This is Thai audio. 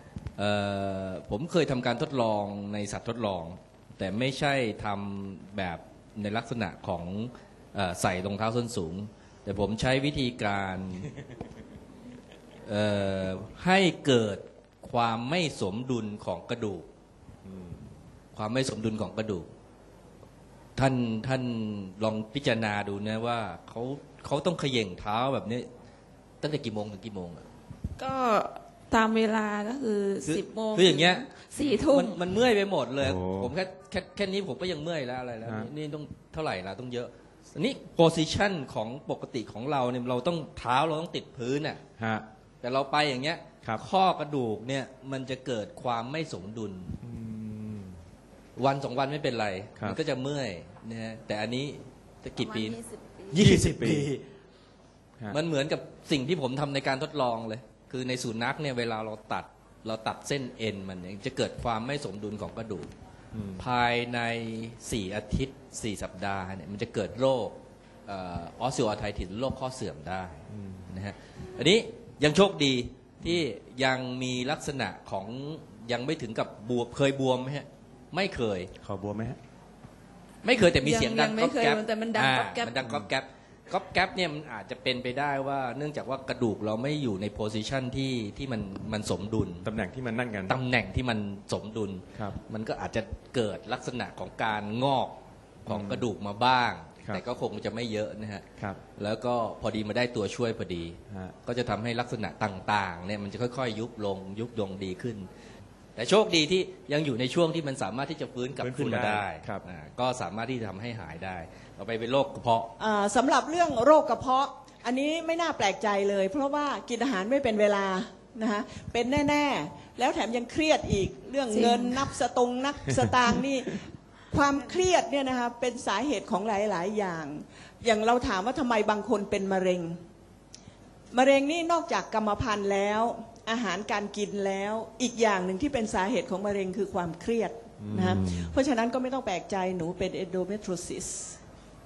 เอ่อผมเคยทำการทดลองในสัตว์ทดลอง แต่ไม่ใช่ทำแบบในลักษณะของเออใส่รองเท้าส้นสูง แต่ผมใช้วิธีการเอ่อให้เกิดความไม่สมดุลของกระดูก ความไม่สมดุลของกระดูก ท่านท่านลองพิจารณาดูนะว่าเขาเขาต้องเขย่งเท้าแบบนี้ ตั้งแต่กี่โมงถึงกี่โมงอะก็ตามเวลาก็คือคือสิบโมงคืออย่างเงี้ยสี่ทุ่มมันมันเมื่อยไปหมดเลยโอ้ผมแค่แค่แค่นี้ผมก็ยังเมื่อยแล้วอะไรแล้วฮะนี่นี่ต้องเท่าไหร่ละต้องเยอะ อันนี้โพสิชันของปกติของเราเนี่ยเราต้องเท้าเราต้องติดพื้นอะฮะ แต่เราไปอย่างเงี้ยครับ ข้อกระดูกเนี่ยมันจะเกิดความไม่สมดุล อืม วันสองวันไม่เป็นไร ครับ มัก็จะเมื่อยนะฮะแต่อันนี้จะกี่ปีประมาณ20ปี ยี่สิบปีปีฮะมันเหมือนกับสิ่งที่ผมทำในการทดลองเลย คือในสุนัขเนี่ยเวลาเราตัดเราตัดเส้นเอ็นมันเนี่ยจะเกิดความไม่สมดุลของกระดูกอืม ภายในสี่อาทิตย์สี่สัปดาห์เนี่ยมันจะเกิดโรคออสซิโออาร์ไทติสโรคข้อเสื่อมได้นะฮะอันนี้ยังโชคดีที่ยังมีลักษณะของยังไม่ถึงกับบวมเคยบวมไหมฮะไม่เคยขอบวมไหมฮะไม่เคยแต่มีเสียงดังยังไม่ก๊อบเคยแก๊บแต่มันดังอ่าก๊อบแก๊บมันดังก๊อบแก๊บ ก๊อบแก๊บเนี่ยมันอาจจะเป็นไปได้ว่าเนื่องจากว่ากระดูกเราไม่อยู่ในโพสิชันที่ที่มันมันสมดุลตำแหน่งที่มันนั่นกัน ตำแหน่งที่มันสมดุล ครับ มันก็อาจจะเกิดลักษณะของการงอกของกระดูกมาบ้าง ครับ แต่ก็คงจะไม่เยอะนะฮะ ครับ แล้วก็พอดีมาได้ตัวช่วยพอดี ฮะ ก็จะทำให้ลักษณะต่างๆเนี่ยมันจะค่อยๆ ยุบลงยุบลงดีขึ้น แต่โชคดีที่ยังอยู่ในช่วงที่มันสามารถที่จะฟื้นกลับฟื้นฟูขึ้นมาได้ได้ครับอ่าก็สามารถที่จะทำให้หายได้ต่อไปเป็นโรคกระเพาะ อ่าสำหรับเรื่องโรคกระเพาะ อันนี้ไม่น่าแปลกใจเลย เพราะว่ากินอาหารไม่เป็นเวลานะคะเป็นแน่ ๆ แล้วแถมยังเครียดอีกเรื่องจริงเงินนับสตงนับสตางค์นี่ ความเครียดเนี่ยนะคะเป็นสาเหตุของหลาย ๆ อย่าง อย่างเราถามว่าทำไมบางคนเป็นมะเร็ง มะเร็งนี่นอกจากกรรมพันธุ์แล้ว อาหารการกินแล้ว อีกอย่างหนึ่งที่เป็นสาเหตุของมะเร็งคือความเครียดนะคะเพราะฉะนั้นก็ไม่ต้องแปลกใจหนูเป็น endometriosis